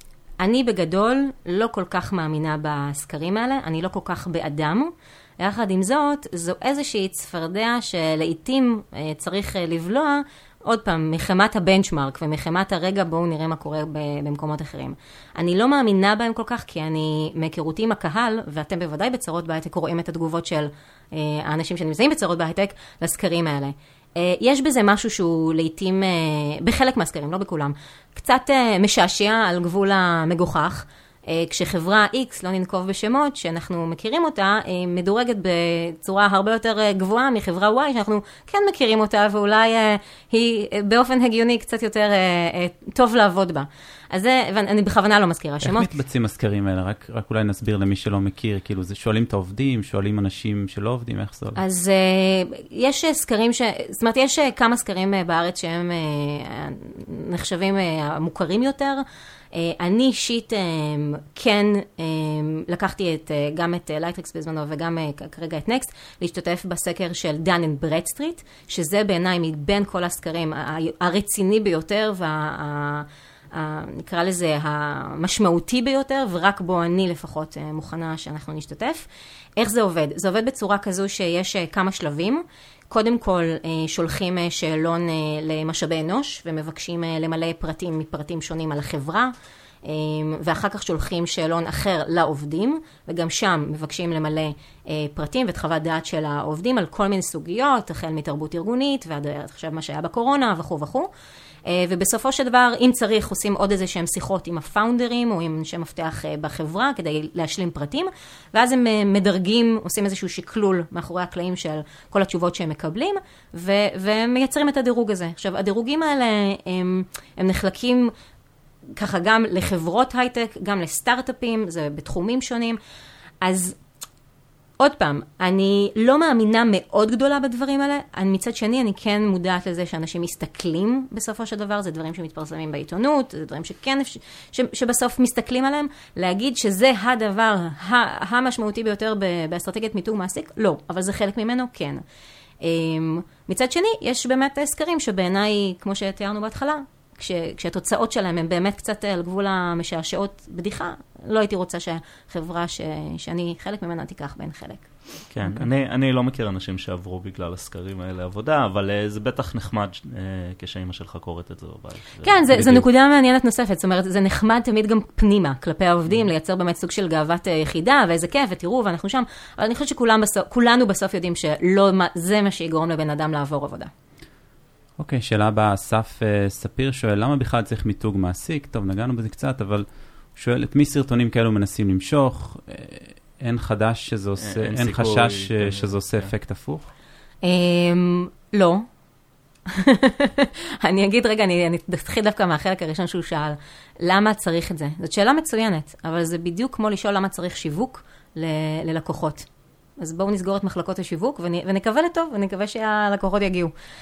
אני בגדול לא כל כך מאמינה בסקרים האלה, אני לא כל כך באדם. יחד עם זאת, זו איזושהי צפרדע שלעיתים אה, צריך אה, לבלוע, עוד פעם, מחמת הבנצ'מארק ומחמת הרגע בואו נראה מה קורה במקומות אחרים. אני לא מאמינה בהם כל כך, כי אני, מהיכרותי עם הקהל, ואתם בוודאי בצרות בהייטק רואים את התגובות של אה, האנשים שנמצאים בצרות בהייטק לסקרים האלה. יש בזה משהו שהוא לעיתים, בחלק מהסקרים, לא בכולם, קצת משעשע על גבול המגוחך. אה, כשחברה X, לא ננקוב בשמות, שאנחנו מכירים אותה, היא מדורגת בצורה הרבה יותר אה, גבוהה מחברה Y, שאנחנו כן מכירים אותה, ואולי אה, היא באופן הגיוני קצת יותר טוב לעבוד בה. אז זה, ואני בכוונה לא מזכירה שמות. איך מתבצעים הסקרים האלה? רק, רק אולי נסביר למי שלא מכיר, כאילו, זה שואלים את העובדים, שואלים אנשים שלא עובדים, איך זה הולך? אז uh, יש סקרים, ש... זאת אומרת, יש כמה סקרים בארץ שהם uh, נחשבים המוכרים uh, יותר. אה, אני אישית אה, כן אה, לקחתי את, גם את לייטריקס בזמנו וגם כרגע את נקסט, להשתתף בסקר של דן אנד ברדסטריט, שזה בעיניי מבין כל הסקרים הרציני ביותר וה... נקרא לזה המשמעותי ביותר, ורק בו אני לפחות מוכנה שאנחנו נשתתף. איך זה עובד? זה עובד בצורה כזו שיש כמה שלבים. קודם כל שולחים שאלון למשאבי אנוש ומבקשים למלא פרטים מפרטים שונים על החברה. ואחר כך שולחים שאלון אחר לעובדים, וגם שם מבקשים למלא פרטים ואת חוות דעת של העובדים על כל מיני סוגיות, החל מתרבות ארגונית ועד עכשיו מה שהיה בקורונה וכו' וכו'. אה, ובסופו של דבר, אם צריך, עושים עוד איזה שהם שיחות עם הפאונדרים או עם אנשי מפתח אה, בחברה כדי להשלים פרטים, ואז הם אה, מדרגים, עושים איזשהו שקלול מאחורי הקלעים של כל התשובות שהם מקבלים, ו- ומייצרים את הדירוג הזה. עכשיו, הדירוגים האלה הם, הם נחלקים ככה גם לחברות הייטק, גם לסטארט-אפים, זה בתחומים שונים. אז עוד פעם, אני לא מאמינה מאוד גדולה בדברים האלה, מצד שני אני כן מודעת לזה שאנשים מסתכלים בסופו של דבר, זה דברים שמתפרסמים בעיתונות, זה דברים שכן, ש, שבסוף מסתכלים עליהם, להגיד שזה הדבר המשמעותי ביותר באסטרטגיית מיתוג מעסיק, לא, אבל זה חלק ממנו, כן. אמ, מצד שני, יש באמת סקרים שבעיניי, כמו שתיארנו בהתחלה, כש, כשהתוצאות שלהם הן באמת קצת על גבול המשעשעות בדיחה, לא הייתי רוצה שהחברה ש, שאני חלק ממנה תיקח בין חלק. כן, okay. אני, אני לא מכיר אנשים שעברו בגלל הסקרים האלה עבודה, אבל uh, זה בטח נחמד uh, כשאימא שלך קוראת את זה בבית. כן, זה, זה נקודה מעניינת נוספת, זאת אומרת, זה נחמד תמיד גם פנימה, כלפי העובדים, mm. לייצר באמת סוג של גאוות uh, יחידה, ואיזה כיף, ותראו, ואנחנו שם, אבל אני חושבת שכולנו בסוף יודעים שזה מה שיגרום לבן אדם לעבור עבודה. אוקיי, okay, שאלה הבאה, אסף uh, ספיר שואל, למה בכלל צריך מיתוג מעסיק? טוב, נגענו בזה קצת, אבל הוא שואל, את מי סרטונים כאלו מנסים למשוך? Uh, אין חדש שזה עושה, אין, אין סיכוי, חשש כן, שזה עושה כן. אפקט הפוך? Um, לא. אני אגיד, רגע, אני, אני אתחיל דווקא מהחלק הראשון שהוא שאל, למה צריך את זה? זאת שאלה מצוינת, אבל זה בדיוק כמו לשאול למה צריך שיווק ל, ללקוחות. אז בואו נסגור את מחלקות השיווק ונקווה לטוב, ונקווה שהלקוחות יגיעו.